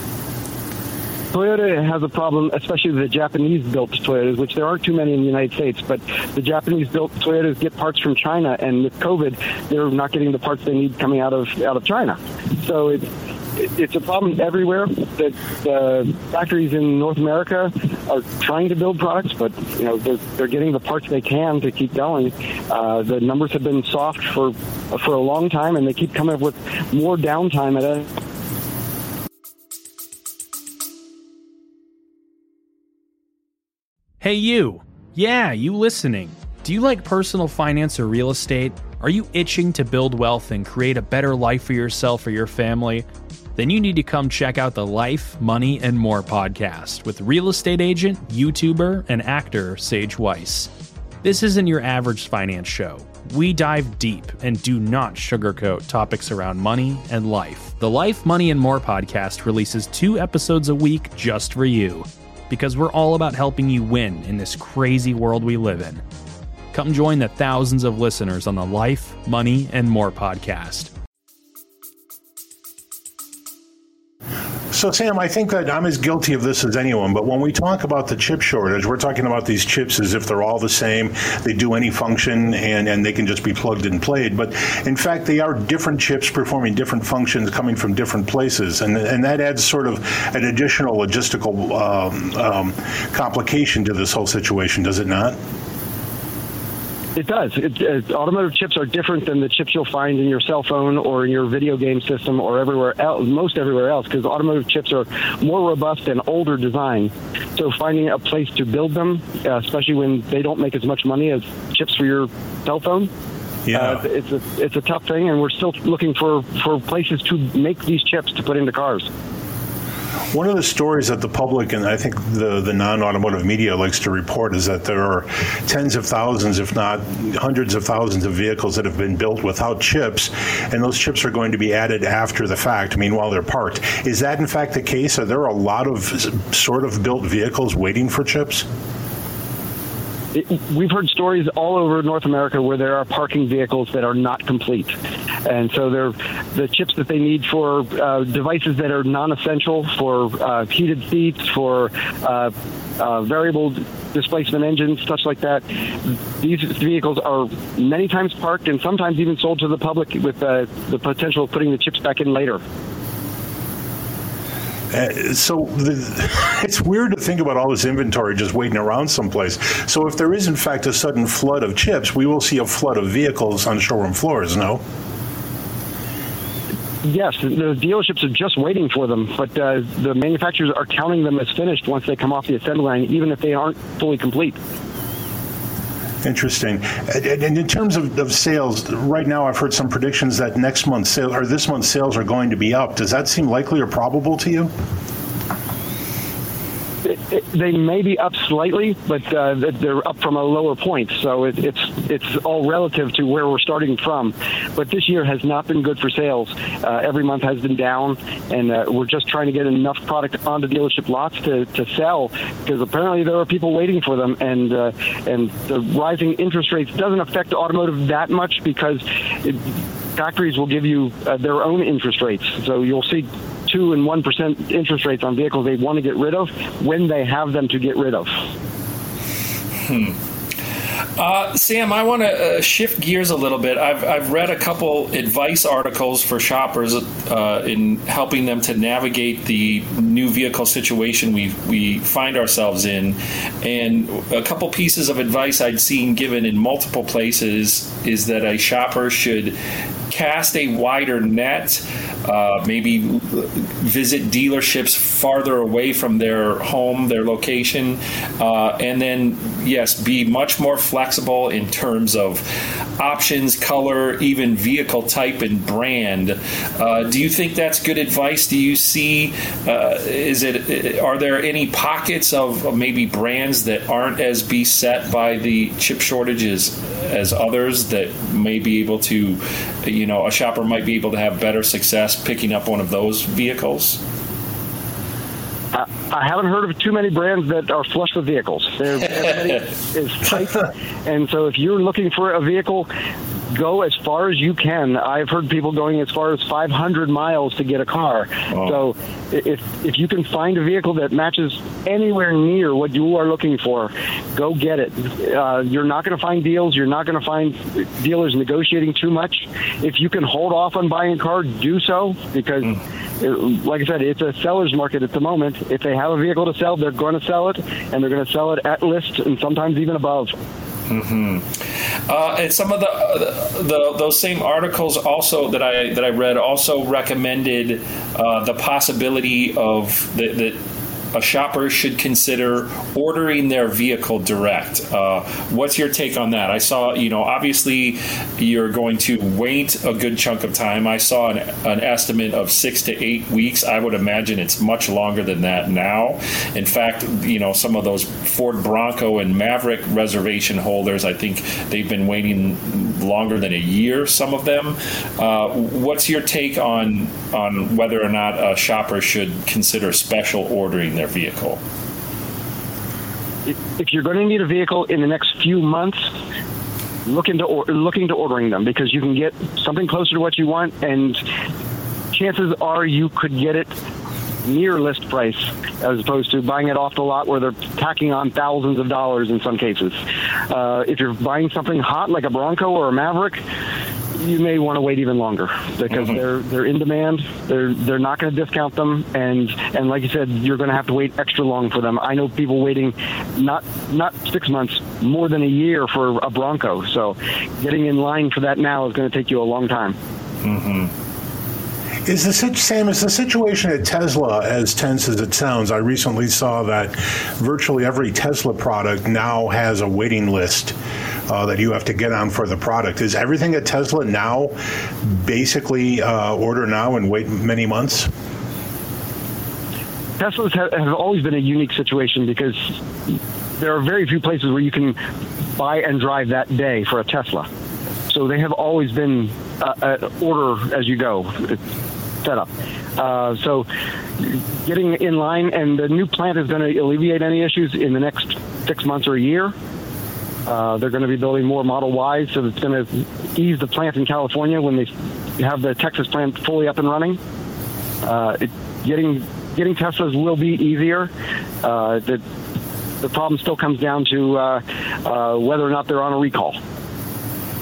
Toyota has a problem, especially the Japanese built Toyotas, which there aren't too many in the United States, but the Japanese built Toyotas get parts from China, and with COVID, they're not getting the parts they need coming out of out of China. So it's it's a problem everywhere. That the factories in North America are trying to build products, but you know they're, they're getting the parts they can to keep going. Uh, the numbers have been soft for for a long time, and they keep coming up with more downtime at a Hey, you. Yeah, you listening. Do you like personal finance or real estate? Are you itching to build wealth and create a better life for yourself or your family? Then you need to come check out the Life, Money, and More podcast with real estate agent, YouTuber, and actor Sage Weiss. This isn't your average finance show. We dive deep and do not sugarcoat topics around money and life. The Life, Money, and More podcast releases two episodes a week just for you because we're all about helping you win in this crazy world we live in. Come join the thousands of listeners on the Life, Money, and More podcast. So, Sam, I think that I'm as guilty of this as anyone, but when we talk about the chip shortage, we're talking about these chips as if they're all the same, they do any function, and, and they can just be plugged and played. But in fact, they are different chips performing different functions coming from different places, and, and that adds sort of an additional logistical um, um, complication to this whole situation, does it not? It does. It, it, automotive chips are different than the chips you'll find in your cell phone or in your video game system or everywhere else, most everywhere else, because automotive chips are more robust and older design. So finding a place to build them, uh, especially when they don't make as much money as chips for your cell phone, yeah. Uh, it's a it's a tough thing, and we're still looking for for places to make these chips to put into cars. One of the stories that the public and I think the, the non automotive media likes to report is that there are tens of thousands, if not hundreds of thousands, of vehicles that have been built without chips, and those chips are going to be added after the fact, meanwhile they're parked. Is that in fact the case? Are there a lot of sort of built vehicles waiting for chips? We've heard stories all over North America where there are parking vehicles that are not complete, and so they're the chips that they need for uh, devices that are non-essential, for uh, heated seats, for uh, uh variable displacement engines, such like that. These vehicles are many times parked and sometimes even sold to the public with uh, the potential of putting the chips back in later. Uh, so the, it's weird to think about all this inventory just waiting around someplace. So if there is in fact a sudden flood of chips, we will see a flood of vehicles on showroom floors. No. Yes, the dealerships are just waiting for them, but uh, the manufacturers are counting them as finished once they come off the assembly line, even if they aren't fully complete. Interesting. And in terms of, of, sales, right now I've heard some predictions that next month's sales or this month's sales are going to be up. Does that seem likely or probable to you? They may be up slightly, but uh, they're up from a lower point. So it, it's it's all relative to where we're starting from. But this year has not been good for sales. Uh, every month has been down, and uh, we're just trying to get enough product onto dealership lots to, to sell because apparently there are people waiting for them. And uh, and the rising interest rates doesn't affect automotive that much because. Factories will give you uh, their own interest rates. So you'll see two and one percent interest rates on vehicles they want to get rid of when they have them to get rid of. Hmm. Uh, Sam, I want to uh, shift gears a little bit. I've, I've read a couple advice articles for shoppers uh, in helping them to navigate the new vehicle situation we, we find ourselves in. And a couple pieces of advice I'd seen given in multiple places is that a shopper should cast a wider net, uh, maybe visit dealerships farther away from their home, their location, uh, and then, yes, be much more flexible in terms of options, color, even vehicle type and brand. Uh, do you think that's good advice? Do you see, uh, is it, are there any pockets of, of maybe brands that aren't as beset by the chip shortages as others that may be able to, you know, a shopper might be able to have better success picking up one of those vehicles? I haven't heard of too many brands that are flush with vehicles. everybody is tight, and so if you're looking for a vehicle, go as far as you can. I've heard people going as far as 500 miles to get a car. Oh. So if if you can find a vehicle that matches anywhere near what you are looking for, go get it. Uh, you're not going to find deals. You're not going to find dealers negotiating too much. If you can hold off on buying a car, do so because. Mm like I said, it's a seller's market at the moment. If they have a vehicle to sell, they're going to sell it, and they're going to sell it at list and sometimes even above. Mm-hmm. Uh, and some of the, the, those same articles also that I that I read also recommended uh, the possibility of that a shopper should consider ordering their vehicle direct. Uh, what's your take on that? I saw, you know, obviously you're going to wait a good chunk of time. I saw an, an estimate of six to eight weeks. I would imagine it's much longer than that now. In fact, you know, some of those Ford Bronco and Maverick reservation holders, I think they've been waiting longer than a year. Some of them. Uh, what's your take on on whether or not a shopper should consider special ordering? Their vehicle? If you're going to need a vehicle in the next few months, look into or, look into ordering them because you can get something closer to what you want, and chances are you could get it near list price as opposed to buying it off the lot where they're tacking on thousands of dollars in some cases. Uh, if you're buying something hot like a Bronco or a Maverick, you may want to wait even longer because mm-hmm. they're they're in demand. They're they're not going to discount them, and and like you said, you're going to have to wait extra long for them. I know people waiting not not six months, more than a year for a Bronco. So getting in line for that now is going to take you a long time. Mm-hmm. Is the Sam? Is the situation at Tesla as tense as it sounds? I recently saw that virtually every Tesla product now has a waiting list uh, that you have to get on for the product. Is everything at Tesla now basically uh, order now and wait many months? Teslas have, always been a unique situation because there are very few places where you can buy and drive that day for a Tesla. So they have always been uh, order as you go setup. Uh, so getting in line, and the new plant is going to alleviate any issues in the next six months or a year. Uh, they're going to be building more Model Ys, so it's going to ease the plant in California when they have the Texas plant fully up and running. Uh, it, getting getting Teslas will be easier. Uh, the the problem still comes down to uh, uh, whether or not they're on a recall.